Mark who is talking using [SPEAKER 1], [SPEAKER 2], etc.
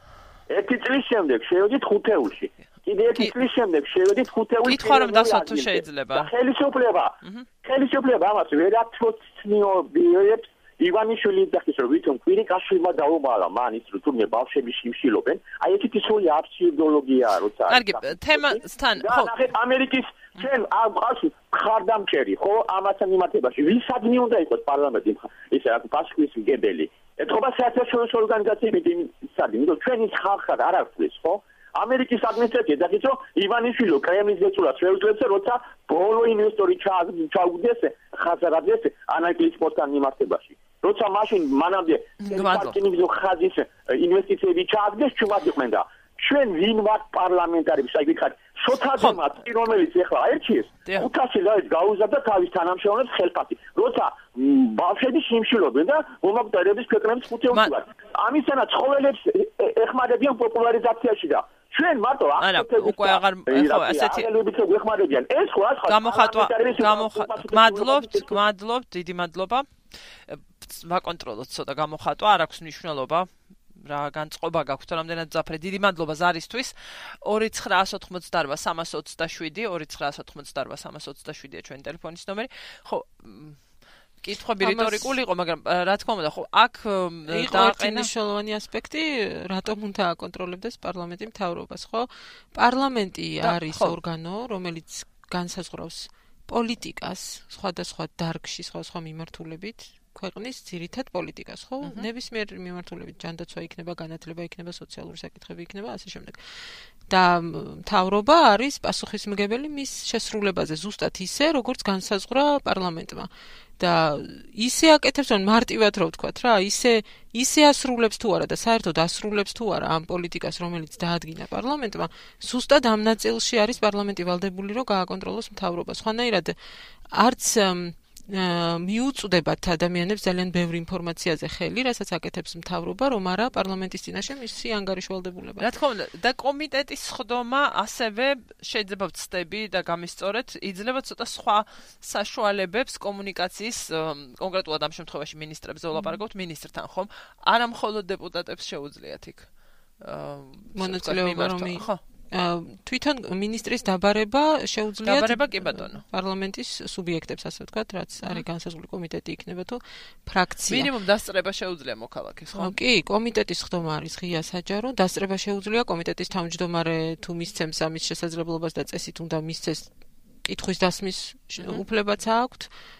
[SPEAKER 1] ერთი წლის შემდეგ შევედით ხუთეულში. კიდე ერთი წლის შემდეგ შევედით ხუთეულში.
[SPEAKER 2] კითხვა რომ დასვათ თუ შეიძლება.
[SPEAKER 1] ხელისუფლება. ხელისუფლება ამას ვერ აცოცხნიობებს ივანიშვილი დახის რომ ვითომ კვირიკაშვილმა დაუმალა მან ის რომ თუნდაც ბავშვები შიმშილობენ. აი ეს თითოეული აბსურდოლოგიაა როცა.
[SPEAKER 2] კარგი, თემასთან ხო.
[SPEAKER 1] ამერიკის ჩვენ ამ ყავში ხარდამჭერი ხო ამასთან იმართებაში ვისადმი უნდა იყოს პარლამენტი ისე რა პასკვის გებელი ეთქობა საერთაშორისო ორგანიზაციები ისადი იმიტომ ჩვენი ხალხად არ აქვს ხო ამერიკის ადმინისტრაცია დაგიწო ივანიშვილო კრემლის ზეწულას შეუძლებს როცა ბოლო ინვესტორი ჩაუგდეს ხაზარაძეს ანაკლიის პოსტთან იმართებაში როცა მაშინ მანამდე პარკინგის ხაზის ინვესტიციები ჩააგდეს ჩვენად იყვნენ და ჩვენ ვინ ვართ პარლამენტარები? საერთოდ ვიქართ შოთაძემაც რომელიც ახლა აერჩიეს 500 ლარი გაუზარდა თავის თანამშრომლებს ხელფასი. როცა ბავშვები სიმშილობენ და მომაკვდარების ქვეყნების ხუთი უკან ამისანა ცხოველებს ეხმარებიან პოპულარიზაციაში და ჩვენ მარტო
[SPEAKER 2] უკვე აღარ ხო ასეთი
[SPEAKER 1] ელებით გვეხმარებიან. ეს ხო ახლა
[SPEAKER 2] გამოხატვა გამოხატვა მადლობთ მადლობთ დიდი მადლობა ვაკონტროლოთ ცოტა გამოხატვა არ აქვს მნიშვნელობა რა განწყობა გაქვთ რამდენად ძაფრე დიდი მადლობა ზარისთვის. 29988 327 29988 327-ია ჩვენი ტელეფონის ნომერი. ხო კითხვები რიტორიკული იყო, მაგრამ რა თქმა უნდა, ხო, აქ
[SPEAKER 3] დააყენა მნიშვნელოვანი ასპექტი, რატომ უნდა აკონტროლებდეს პარლამენტი მთავრობას, ხო? პარლამენტი არის ორგანო, რომელიც განსაზღვრავს პოლიტიკას სხვადასხვა დარგში, სხვადასხვა მიმართულებით, ქვეყნის ძირითად პოლიტიკას, ხო? ნებისმიერ მიმართულებით ჯანდაცვა იქნება, განათლება იქნება, სოციალური საკითხები იქნება, ასე შემდეგ. და მთავრობა არის პასუხისმგებელი მის შესრულებაზე, ზუსტად ისე, როგორც განსაზღვრა პარლამენტმა. და ისე აკეთებს, რომ მარტივად რო ვთქვათ რა, ისე ისე ასრულებს თუ არა და საერთოდ ასრულებს თუ არა ამ პოლიტიკას, რომელიც დაადგინა პარლამენტმა, ზუსტად ამ ნაწილში არის პარლამენტი ვალდებული, რომ გააკონტროლოს მთავრობა. სხვანაირად არც მიუწვდებათ ადამიანებს ძალიან ბევრი ინფორმაციაზე ხელი, რასაც აკეთებს მთავრობა, რომ არა პარლამენტის წინაშე მისი ანგარიშვალდებულება.
[SPEAKER 2] რა თქმა უნდა, და კომიტეტის ხდომა ასევე შეიძლება ვწდები და გამისწორეთ, იძლევა ცოტა სხვა საშუალებებს კომუნიკაციის კონკრეტულად ამ შემთხვევაში ministrებზე ვლაპარაკობთ ministrთან ხომ? არა მხოლოდ დეპუტატებს შეუძლიათ იქ
[SPEAKER 3] მონაწილეობა რომ ხო თვითონ ministris დაბარება შეუძლიათ
[SPEAKER 2] დაბარება კი ბატონო.
[SPEAKER 3] პარლამენტის სუბიექტებს ასე ვთქვათ რაც არის განსაზღვრული კომიტეტი იქნება თუ ფრაქცია.
[SPEAKER 2] მინიმუმ დასწრება შეუძლია მოქალაქეს
[SPEAKER 3] ხო კი კომიტეტის ხდომა არის ღია საჯარო. დასწრება შეუძლია კომიტეტის თავმჯდომარე თუ მისცემს ამის შესაძლებლობას და წესით უნდა მისცეს კითხვის დასმის უფლებაც აქვს